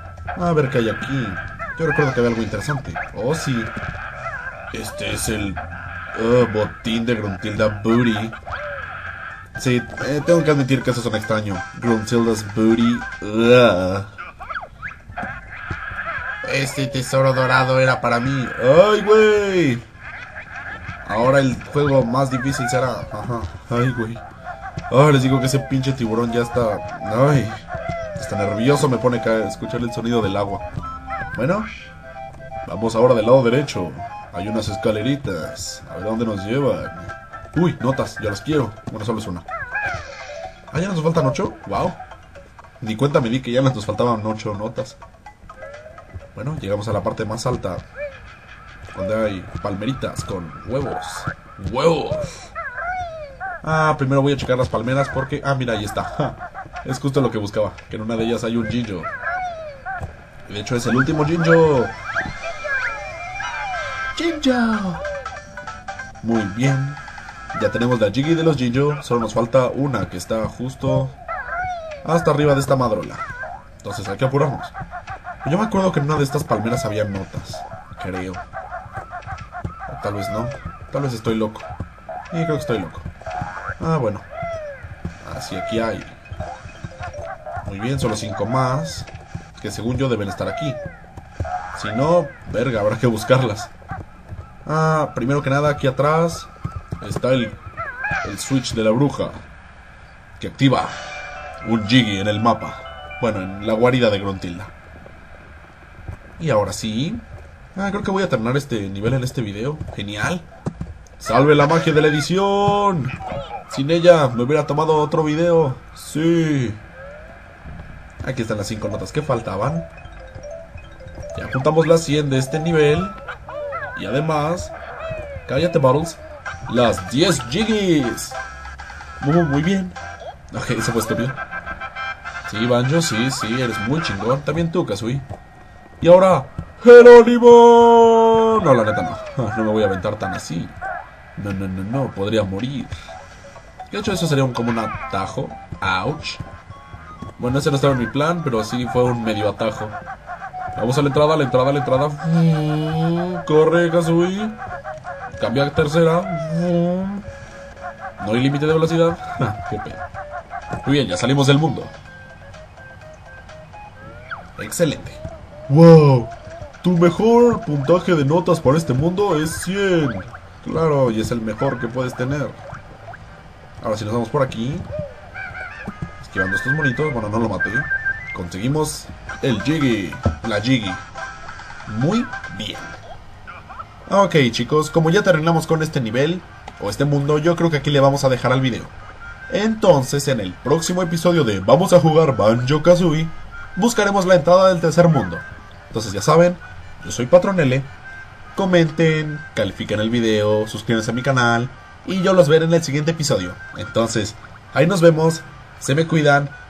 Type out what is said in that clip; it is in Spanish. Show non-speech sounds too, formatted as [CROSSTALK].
A ver qué hay aquí. Yo recuerdo que había algo interesante. Oh, sí. Este es el oh, botín de Gruntilda Booty. Sí, eh, tengo que admitir que eso es un extraño. Gruntilda's Booty. Ugh. Este tesoro dorado era para mí. ¡Ay, güey! Ahora el juego más difícil será. Ajá. Ay, güey. Ay, les digo que ese pinche tiburón ya está. Ay. Está nervioso, me pone a escuchar el sonido del agua. Bueno, vamos ahora del lado derecho. Hay unas escaleritas. A ver dónde nos llevan. Uy, notas, ya las quiero. Bueno, solo es una. Ah, ya nos faltan ocho. Wow. Ni cuenta me di que ya nos faltaban ocho notas. Bueno, llegamos a la parte más alta. Donde hay palmeritas con huevos. ¡Huevos! Ah, primero voy a checar las palmeras porque... Ah, mira, ahí está. Es justo lo que buscaba. Que en una de ellas hay un Jinjo. De hecho, es el último Jinjo. Jinjo. Muy bien. Ya tenemos la Jiggy de los Jinjo. Solo nos falta una que está justo hasta arriba de esta madrola. Entonces hay que apurarnos. Yo me acuerdo que en una de estas palmeras había notas. Creo. Tal vez no. Tal vez estoy loco. Y creo que estoy loco. Ah, bueno. Así aquí hay. Muy bien, solo cinco más. Que según yo deben estar aquí. Si no, verga, habrá que buscarlas. Ah, primero que nada, aquí atrás está el, el switch de la bruja. Que activa un Jiggy en el mapa. Bueno, en la guarida de Gruntilda. Y ahora sí. Ah, creo que voy a terminar este nivel en este video. Genial. ¡Salve la magia de la edición! Sin ella me hubiera tomado otro video. Sí. Aquí están las 5 notas que faltaban. Ya juntamos las 100 de este nivel. Y además... Cállate, Bottles. Las 10 Jiggies. Muy, muy bien. Ok, eso fue estúpido. Sí, Banjo, sí, sí, eres muy chingón. También tú, Kazui. Y ahora, Jerónimo. No, la neta no. [LAUGHS] No me voy a aventar tan así. No, no, no, no. Podría morir. De hecho, eso sería un, como un atajo. Ouch. Bueno, ese no estaba en mi plan, pero sí fue un medio atajo. Vamos a la entrada, a la entrada, a la entrada. Corre, Kazui. Cambia a tercera. No hay límite de velocidad. [LAUGHS] Qué pena. Muy bien, ya salimos del mundo. Excelente. ¡Wow! Tu mejor puntaje de notas para este mundo es 100. Claro, y es el mejor que puedes tener. Ahora si nos vamos por aquí. Esquivando estos monitos. Bueno, no lo maté. Conseguimos el Jiggy. La Jiggy. Muy bien. Ok chicos, como ya terminamos con este nivel, o este mundo, yo creo que aquí le vamos a dejar al video. Entonces, en el próximo episodio de Vamos a jugar Banjo-Kazooie, buscaremos la entrada del tercer mundo. Entonces ya saben, yo soy Patronele. Comenten, califiquen el video, suscríbanse a mi canal y yo los veré en el siguiente episodio. Entonces, ahí nos vemos, se me cuidan,